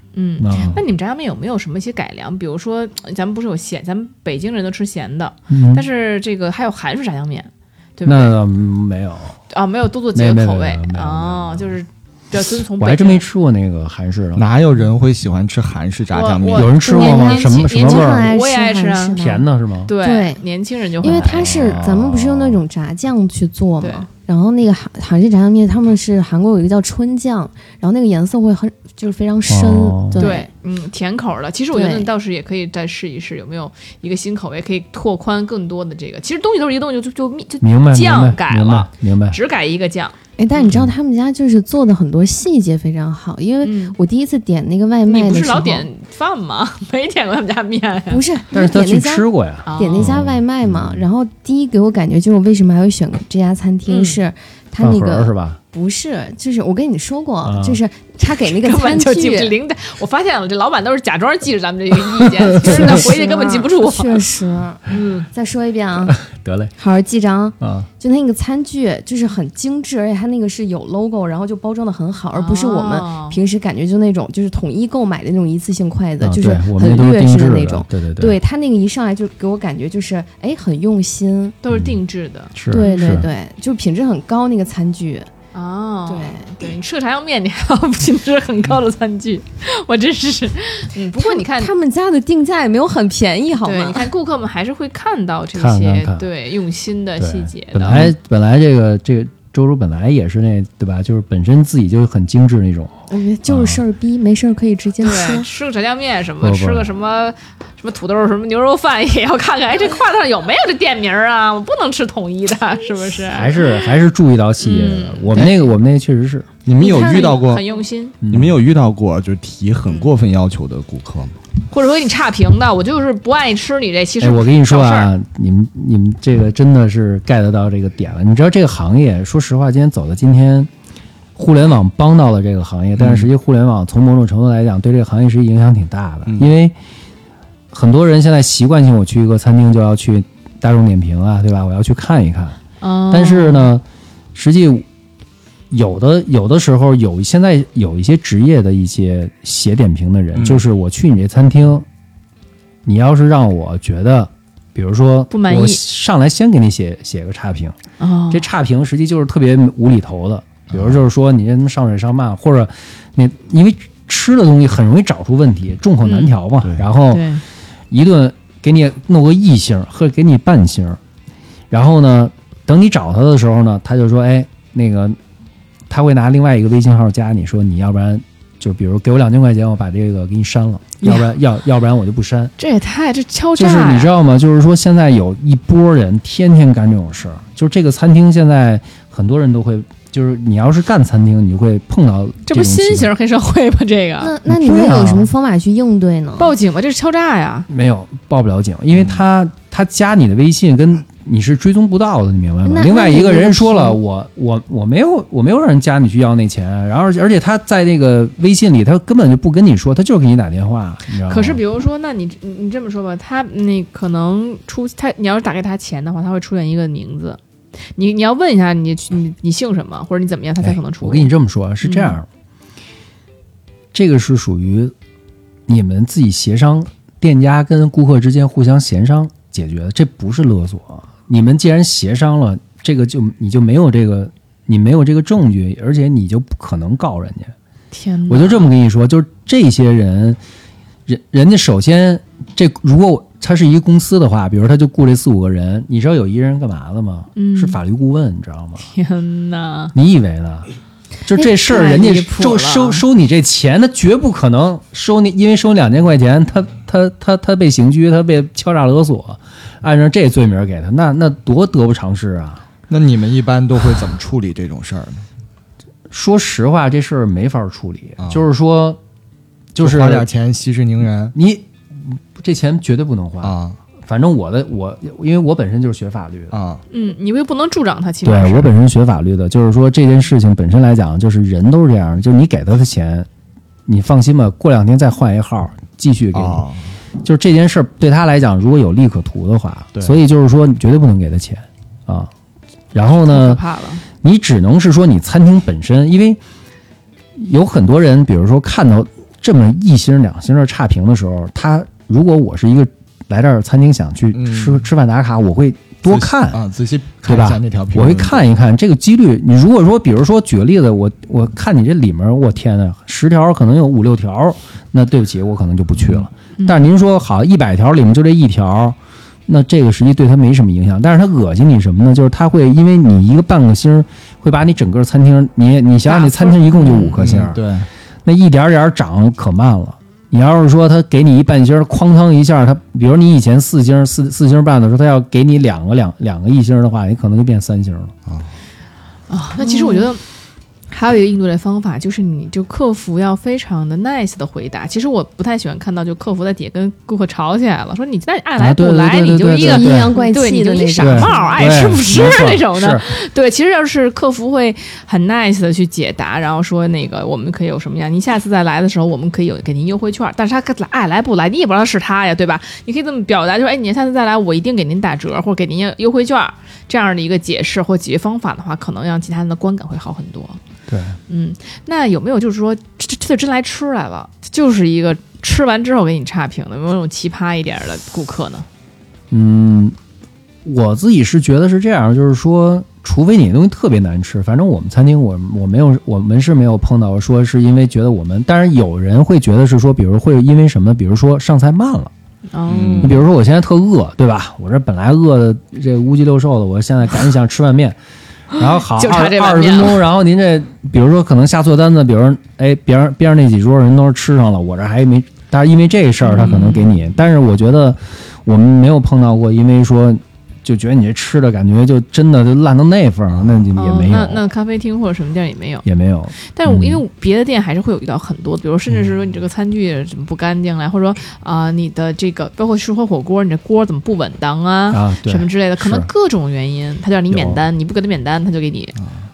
嗯，啊那，你们炸酱面有没有什么一些改良？比如说，呃咱们不是有咸，咱们北京人都吃咸的，嗯但是这个还有韩式炸酱面，对不那对？倒没有，啊，没有多做几个没没口没味没没没啊，就是要遵从北京。我还真没吃过那个韩式嗯的，哪有人会喜欢吃韩式炸酱面我？有人吃过吗？我什么什年么轻味人儿？我也爱吃啊吃韩式甜的是吗？对对年轻人就因为很爱它哎是咱们不是用那种炸酱去做对嘛，然后那个韩韩式炸酱面，他们是韩国有一个叫春酱，然后那个颜色会很就是非常深哦，对，嗯，甜口儿的。其实我觉得对倒是也可以再试一试，有没有一个新口味可以拓宽更多的这个。其实东西都是一个东西，就就就就明白，明酱白，改明白了，明白。只改一个酱。哎，但你嗯知道他们家就是做的很多细节非常好，因为嗯，我第一次点那个外卖你的不是时候，老点饭吗？ 没点过他们家面呀。不是，但是他我点去那家吃嗯过呀，啊点那家外卖嘛，然后第一给我感觉就是我为什么还会选这家餐厅嗯是。他饭那盒个儿是吧？不是，就是我跟你说过，啊就是他给那个根餐本就记不住具，领导，我发现了，这老板都是假装记着咱们这个意 见，其实呢回去根本记不住。确实，嗯，再说一遍 啊，得嘞好好记着啊。啊，就那个餐具就是很精致，而且它那个是有 logo，然后就包装的很好，而不是我们哦平时感觉就那种就是统一购买的那种一次性筷子，啊嗯就是对我们很那都是劣定质制那种。对对对，它那个一上来就给我感觉就是哎很用心，嗯都是定制的是，对对是对，就品质很高那个餐具，哦，哦，对对，你吃个炸酱面，你还要 请吃很高的餐具，我真是，嗯，不过你看。他们家的定价也没有很便宜，好对，你吗？看顾客们啊还是会看到这些看看看对用心的细节的。本嗯来本来这个这个周周本来也是那对吧？就是本身自己就是很精致那种，我觉得就是事儿逼，没事儿可以直接对，吃。吃个炸酱面什么，不不吃个什么什么土豆什么牛肉饭也要看看，哎，这筷子上有没有这店名儿啊？我不能吃统一的，是不是？还是还是注意到细节的。我们那个我嗯们那个确实是，你们有看遇到过很？用心，你们有遇到过就是提很过分要求的顾客吗？嗯或者说给你差评的，我就是不爱吃你这，其实哎，我跟你说找事儿，啊，你们你们这个真的是 get 到这个点了。你知道这个行业，说实话，今天走到今天，互联网帮到了这个行业，但是实际互联网从某种程度来讲，对这个行业是影响挺大的，嗯因为很多人现在习惯性我去一个餐厅就要去大众点评啊，对吧？我要去看一看。嗯但是呢，实际有的有的时候有现在有一些职业的一些写点评的人，嗯就是我去你这餐厅，你要是让我觉得，比如说不满意我上来先给你写写个差评，哦这差评实际就是特别无厘头的，比如就是说你这他妈上水上骂，或者你因为吃的东西很容易找出问题，众口难调嘛，嗯对然后。对一顿给你弄个一星儿，或者给你半星儿，然后呢，等你找他的时候呢，他就说，哎，那个，他会拿另外一个微信号加你说，你要不然就比如给我两千块钱，我把这个给你删了，要不然要要不然我就不删。这也太这敲诈就呀，是你知道吗？就是说现在有一波人天天干这种事儿，就是这个餐厅现在很多人都会，就是你要是干餐厅，你就会碰到这不种情新型况黑社会吗？这个那那你啊们有什么方法去应对呢？啊报警吧，这是敲诈呀。没有报不了警，因为他嗯他加你的微信跟你是追踪不到的，你明白吗？那另外一个人说那了，你我我我没有我没有让人加你去要那钱，然后而且他在那个微信里，他根本就不跟你说，他就是给你打电话，你知道吗？可是比如说，那你你你这么说吧，他那可能出他，你要是打给他钱的话，他会出现一个名字。你你要问一下你你你姓什么，或者你怎么样，嗯他才可能哎出。我跟你这么说，是这样，这个是属于你们自己协商，店家跟顾客之间互相协商解决的，这不是勒索。啊你们既然协商了，这个就你就没有这个，你没有这个证据，而且你就不可能告人家。天哪，我就这么跟你说，就是这些人，人人家首先这如果他是一个公司的话，比如他就雇这四五个人，你知道有一个人干嘛的吗？嗯是法律顾问，你知道吗？天哪，你以为呢？就这事儿，哎太人家离谱收了收收你这钱，他绝不可能收你，因为收两千块钱，他他他他被刑拘，他被敲诈勒索，按照这罪名给他，那那多得不偿失啊！那你们一般都会怎么处理这种事儿呢？说实话，这事儿没法处理，啊就是说，就是花点钱息事宁人你这钱绝对不能花。啊反正我的我，因为我本身就是学法律的，啊！嗯，你又不能助长他，起码对是我本身学法律的，就是说这件事情本身来讲，就是人都是这样，就是你给他的钱，你放心吧，过两天再换一号，继续给你。啊，就是这件事儿对他来讲，如果有利可图的话，对所以就是说你绝对不能给他钱啊。然太后可呢，怕了。你只能是说你餐厅本身，因为有很多人，比如说看到这么一星两星的差评的时候，他如果我是一个来这儿餐厅想去嗯吃、吃饭打卡，我会多看仔细啊，仔细对看一吧下那条评嗯我论，会看一看这个几率。你如果说，比如说举个例子，我我看你这里面，我天呐，十条可能有五六条，那对不起，我可能就不去了。嗯但是您说好一百条里面就这一条，那这个实际对他没什么影响。但是他恶心你什么呢？就是他会因为你一个半个星儿，会把你整个餐厅，你你想想，你餐厅一共就五颗星儿，嗯对，那一点儿点儿涨可慢了。你要是说他给你一半星儿，哐当一下，他比如你以前四星儿四四星儿半的时候，他要给你两个两两个一星儿的话，你可能就变三星儿了。啊，那其实我觉得还有一个应对的方法，就是你就客服要非常的 nice 的回答。其实我不太喜欢看到就客服在底下跟顾客吵起来了，说你在爱来啊不对对来，对你就对一对个对阴阳怪嗯对气的你那就一傻种。帽儿，爱吃不吃没错那种的是。 对，其实要是客服会很 nice 的去解答，然后说那个我们可以有什么样，您下次再来的时候，我们可以有给您优惠券儿。但是他爱来不来，你也不知道是他呀，对吧？你可以这么表达，就是哎，你下次再来，我一定给您打折或者给您优惠券儿这样的一个解释或解决方法的话，可能让其他人的观感会好很多。对，嗯，那有没有就是说，这这这真来吃来了，就是一个吃完之后给你差评的，有没有那种奇葩一点儿的顾客呢？嗯，我自己是觉得是这样，就是说除非你的东西特别难吃，反正我们餐厅我我没有我们是没有碰到说是因为觉得我们，当然有人会觉得是说，比如会因为什么，比如说上菜慢了，嗯你比如说我现在特饿，对吧？我这本来饿的这乌鸡六兽的，我现在赶紧想吃 碗面，然后好就差二这碗二十面分了钟，然后您这比如说可能下错单子，比如哎别人边上那几桌人都是吃上了，我这还没，但是因为这事儿他可能给嗯你，但是我觉得我们没有碰到过，因为说就觉得你这吃的感觉就真的就烂到那份儿上，那就也没有，哦那那咖啡厅或者什么店儿也没有。也没有，但是我嗯因为别的店还是会有遇到很多，比如甚至是说你这个餐具怎么不干净啦，或者说啊、你的这个包括吃火火锅，你的锅怎么不稳当啊，啊，对什么之类的，可能是各种原因，他就让你免有啊单，你不给他免单，他就给你